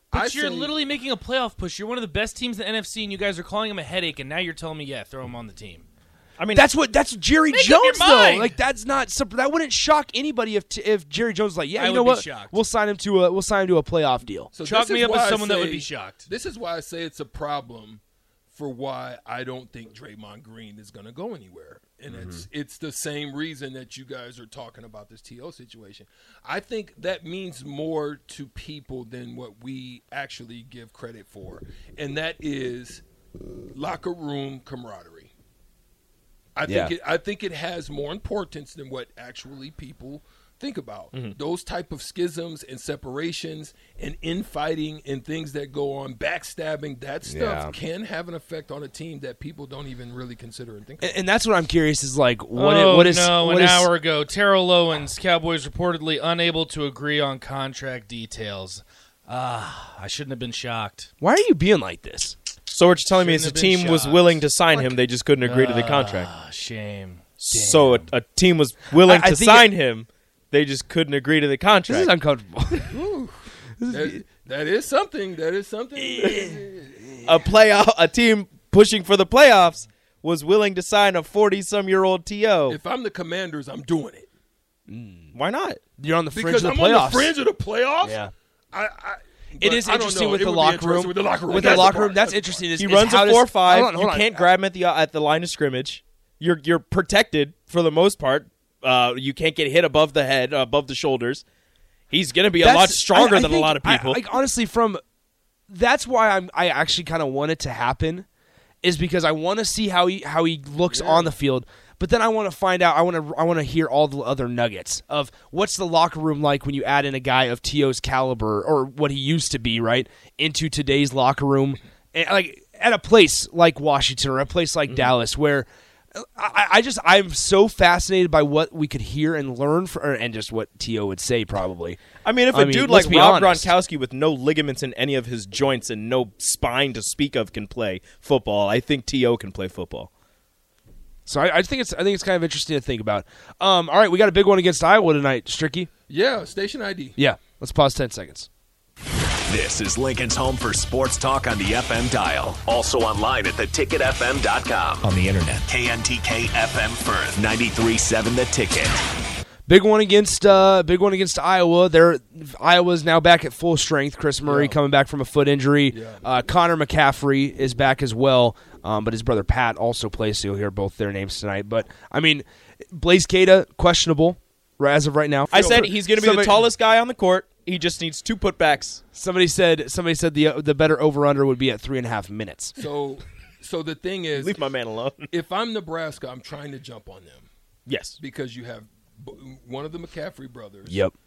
I But you're say- literally making a playoff push. You're one of the best teams in the NFC, and you guys are calling him a headache. And now you're telling me, yeah, throw him on the team. I mean, That's what that's Jerry Make up your Jones though. mind. Like that's not sup- that wouldn't shock anybody if t- if Jerry Jones was like yeah I you know would be what shocked. we'll sign him to a we'll sign him to a playoff deal. So Chalk this is me up why as I someone that would say- be shocked. This is why I say it's a problem for why I don't think Draymond Green is going to go anywhere. And it's it's the same reason that you guys are talking about this TO situation. I think that means more to people than what we actually give credit for. And that is locker room camaraderie. I think Yeah. it, I think it has more importance than what actually people think about. Mm-hmm. Those type of schisms and separations and infighting and things that go on, backstabbing, that stuff Yeah. can have an effect on a team that people don't even really consider and think. And, and that's what I'm curious is like what i- oh, what is no, what an is- hour ago, Terrell Owens, Cowboys reportedly unable to agree on contract details. Ah, I shouldn't have been shocked. why are you being like this? so what you're telling me is the Shouldn't have been team was shocked. willing to sign him, they just couldn't agree to the contract. Ah, shame. So a, a team was willing I- I to think sign him, they just couldn't agree to the This contract. is uncomfortable. That, that is something. That is something. a playoff, a team pushing for the playoffs was willing to sign a 40 some year old TO. if I'm the commanders, I'm doing it. Why not? You're on the fringe Because of I'm the playoffs. on the fringe of the playoffs. Yeah. I, I, it but is I don't interesting know. with It the would be locker interesting room. With the locker room. With the That's locker room, part. that's the part. interesting. Is, He is runs how a does- four five. Hold on, hold you on. can't grab him at the uh, at the line of scrimmage. You're you're protected for the most part. Uh, you can't get hit above the head, above the shoulders. He's gonna be a lot That's- stronger I- I than think- a lot of I- people. like honestly, from that's why I'm I actually kind of want it to happen, is because I want to see how he how he looks on the field. But then I want to find out. I want to. I want to hear all the other nuggets of what's the locker room like when you add in a guy of To's caliber or what he used to be, right, into today's locker room, and like at a place like Washington or a place Mm-hmm. like Dallas, where I, I just I'm so fascinated by what we could hear and learn, for, or, and just what To would say probably. I mean, if a I mean, dude let's like be Rob honest. Gronkowski with no ligaments in any of his joints and no spine to speak of can play football, I think To can play football. So I, I think it's I think it's kind of interesting to think about. Um, all right, we got a big one against Iowa tonight, Stricky. Yeah, station ID. Yeah, let's pause ten seconds. This is Lincoln's home for sports talk on the FM dial. Also online at theticketfm.com. On the internet. KNTK FM Firth, 93.7 The Ticket. Big one against uh, big one against Iowa. They're Iowa's now back at full strength. Chris Murray coming back from a foot injury. Uh, Connor McCaffrey is back as well, um, but his brother Pat also plays. So you'll hear both their names tonight. But I mean, Blaze Cada questionable right- as of right now. I said he's going to be Somebody- the tallest guy on the court. He just needs two putbacks. Somebody said somebody said the uh, the better over under would be at three and a half minutes. So, so the thing is, Leave my man alone. if I'm Nebraska, I'm trying to jump on them yes. because you have b- one of the McCaffrey brothers